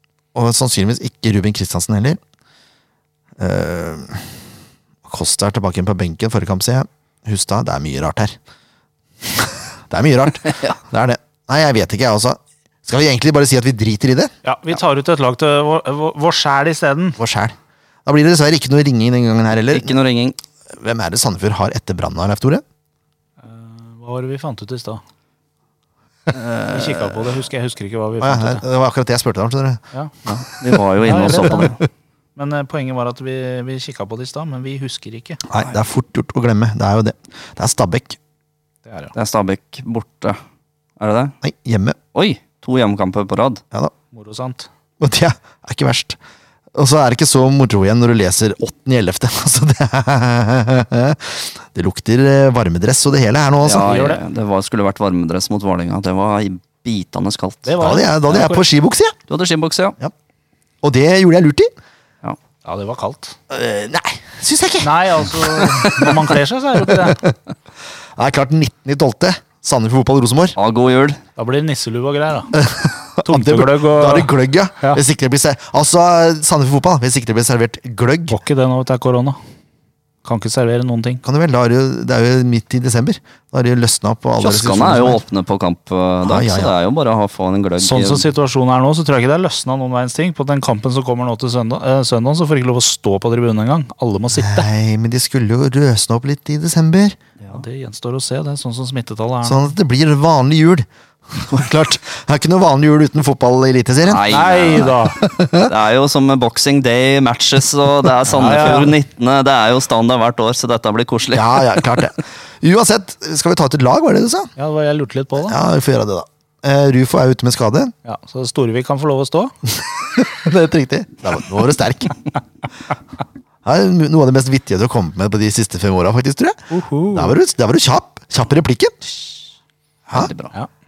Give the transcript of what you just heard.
Og sannsynligvis ikke Ruben Kristiansen heller. Uh, Kosta er tilbake igjen på benken forrige kamp, ser jeg. Hustad, det er mye rart her. det er mye rart. Det er det. Nei, jeg vet ikke, jeg også. Skal vi egentlig bare si at vi driter i det? Ja, Vi tar ut et lag til vår- vår vår sjæl isteden. Vår sjæl. Da blir det dessverre ikke noe ringing denne gangen her heller. Ikke noe ringing. Hvem er det Sandefjord har etter brannen, Leif Tore? Hva var det vi fant ut i stad? Vi kikka på det, husker jeg husker ikke hva vi Å ja, fant ut. det var akkurat det jeg spurte deg om. skjønner du. Ja. Vi var jo inne og så på det. Men eh, poenget var at vi, vi kikka på det i stad, men vi husker ikke. Nei, det er fort gjort å glemme. Det er jo det. Det er Stabæk. Det er, ja. Det er Stabæk borte. Er det det? Nei, hjemme. Oi! To hjemmekamper på rad. Ja da. Moro, sant? Og det er ikke verst. Og så er det ikke så moro igjen når du leser 8.11. Altså, det, er- det lukter eh, varmedress og det hele her nå, altså. Ja, gjør ja, det var, skulle vært varmedress mot Vålerenga. Det var bitende kaldt. Det Da var hadde jeg, da hadde jeg på skibukse, jeg. Du hadde skinnbukse, ja. Og det gjorde jeg lurt i. ja. Ja, det var kaldt. Eh, nei, syns jeg ikke. Nei, altså Når man kler seg, så er det jo ikke det. Det er klart 19.12. Sandefjord fotball Rosenborg. Ha god jul. Da blir det nisselue og greier, da. Ja, det- Tomtegløgg og Da er det gløgg, ja. Ja. Hvis ikke det blir ser... Altså, Sandefjord fotball, hvis ikke det blir servert gløgg, Får ikke det nå, vet du, korona. Kan ikke servere noen ting. kan du vel, da er det jo, det er jo midt i desember. Da har det jo løsna opp. og alle Kioskene restriksjoner er jo som åpne på kampdag, Ja, ja, så ja. det er jo bare å ha- få en gløgg. Sånn i- som situasjonen er nå, så tror jeg ikke det er løsna noen verdens ting. På den kampen som kommer nå til søndag, eh, søndag så får ikke lov å stå på tribunen engang. Alle må sitte. Nei, men de skulle jo røsne opp litt i desember. Ja, det gjenstår å se. Det er sånn som smittetallet er nå. Sånn at det blir vanlig jul. Klart, Det er ikke noe vanlig jul uten fotball i Eliteserien. Nei, Nei da! det er jo som med Boxing Day matches, og det er Ja, ja. Sandefjord 19. Det er jo standard hvert år, så dette blir koselig. Ja, ja, klart det. Uansett, skal vi ta ut et lag, var det det du sa? Ja, det var jeg lurte litt på, da. Ja, vi får gjøre det, da. Eh, Rufo er ute med skade. Ja, så Storevik kan få lov å stå. Det er helt riktig. Da var- Nå var du sterk. Det er noe av det mest vittige du har kommet med på de siste fem åra, faktisk, tror jeg. Uhu. Der var du, der var du kjapp. Kjapp i replikken. Veldig bra. Ja.